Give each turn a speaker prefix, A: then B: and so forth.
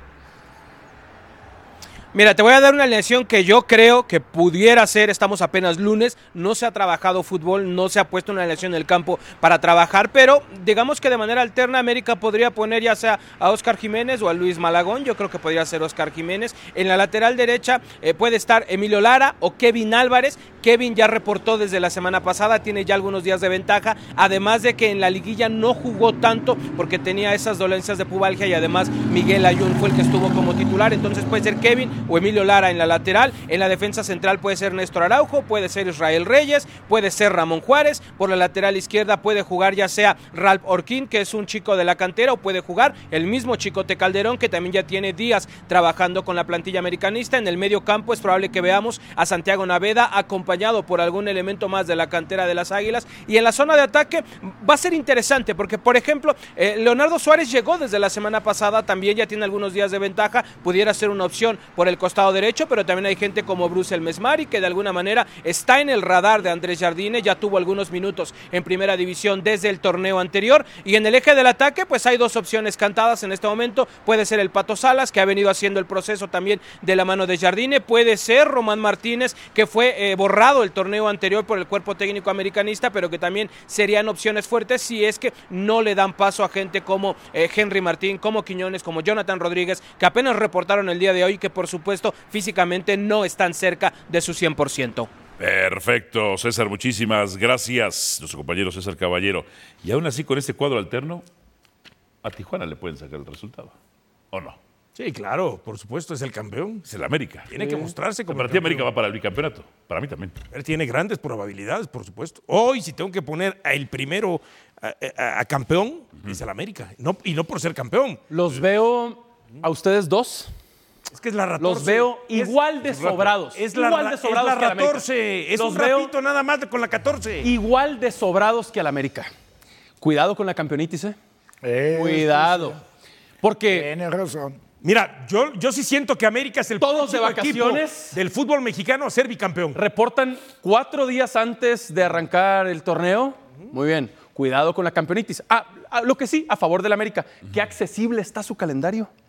A: Mira, te voy a dar una alineación que yo creo que pudiera ser. Estamos apenas lunes, no se ha trabajado fútbol, no se ha puesto una alineación en el campo para trabajar, pero digamos que de manera alterna América podría poner ya sea a Oscar Jiménez o a Luis Malagón. Yo creo que podría ser Oscar Jiménez. En la lateral derecha eh, puede estar Emilio Lara o Kevin Álvarez. Kevin ya reportó desde la semana pasada, tiene ya algunos días de ventaja. Además de que en la liguilla no jugó tanto porque tenía esas dolencias de pubalgia y además Miguel Ayun fue el que estuvo como titular. Entonces puede ser Kevin o Emilio Lara en la lateral. En la defensa central puede ser Néstor Araujo, puede ser Israel Reyes, puede ser Ramón Juárez. Por la lateral izquierda puede jugar ya sea Ralph Orquín, que es un chico de la cantera, o puede jugar el mismo Chicote Calderón, que también ya tiene días trabajando con la plantilla americanista. En el medio campo es probable que veamos a Santiago Naveda acompañado por algún elemento más de la cantera de las Águilas. Y en la zona de ataque va a ser interesante, porque por ejemplo, eh, Leonardo Suárez llegó desde la semana pasada, también ya tiene algunos días de ventaja, pudiera ser una opción por el costado derecho, pero también hay gente como Bruce El Mesmari, que de alguna manera está en el radar de Andrés Jardine, ya tuvo algunos minutos en primera división desde el torneo anterior. Y en el eje del ataque, pues hay dos opciones cantadas en este momento. Puede ser el Pato Salas, que ha venido haciendo el proceso también de la mano de Jardine, puede ser Román Martínez, que fue eh, borrado el torneo anterior por el cuerpo técnico americanista, pero que también serían opciones fuertes si es que no le dan paso a gente como eh, Henry Martín, como Quiñones, como Jonathan Rodríguez, que apenas reportaron el día de hoy, que por supuesto físicamente no están cerca de su 100%.
B: Perfecto, César, muchísimas gracias. Nuestro compañero César Caballero. Y aún así, con este cuadro alterno, a Tijuana le pueden sacar el resultado. ¿O no?
C: Sí, claro, por supuesto, es el campeón.
B: Es el América.
C: Tiene que mostrarse como.
B: Para ti, América va para el bicampeonato. Para mí también.
C: Él tiene grandes probabilidades, por supuesto. Hoy, si tengo que poner al primero a, a- a campeón, es el América. No, y no por ser campeón.
D: Los veo a ustedes dos.
C: Es que es la ratorce.
D: Los veo
C: Es-
D: igual de sobrados.
C: Es la,
D: igual
C: ra-
D: de sobrados
C: es
D: que
C: la
D: la América.
C: 14. Es
D: Los
C: un
D: veo
C: ratito nada más con la 14.
D: igual de sobrados que al América. Cuidado con la campeonitis, ¿eh?
E: Eh,
D: Cuidado. Porque
E: Tienes razón.
C: Mira, yo, yo sí siento que América es el
D: Todos de
C: próximo equipo
D: vacaciones.
C: del fútbol mexicano a ser bicampeón.
D: Reportan cuatro días antes de arrancar el torneo. Muy bien. Cuidado con la campeonitis. Ah, ah, lo que sí, a favor del América. Qué accesible está su calendario.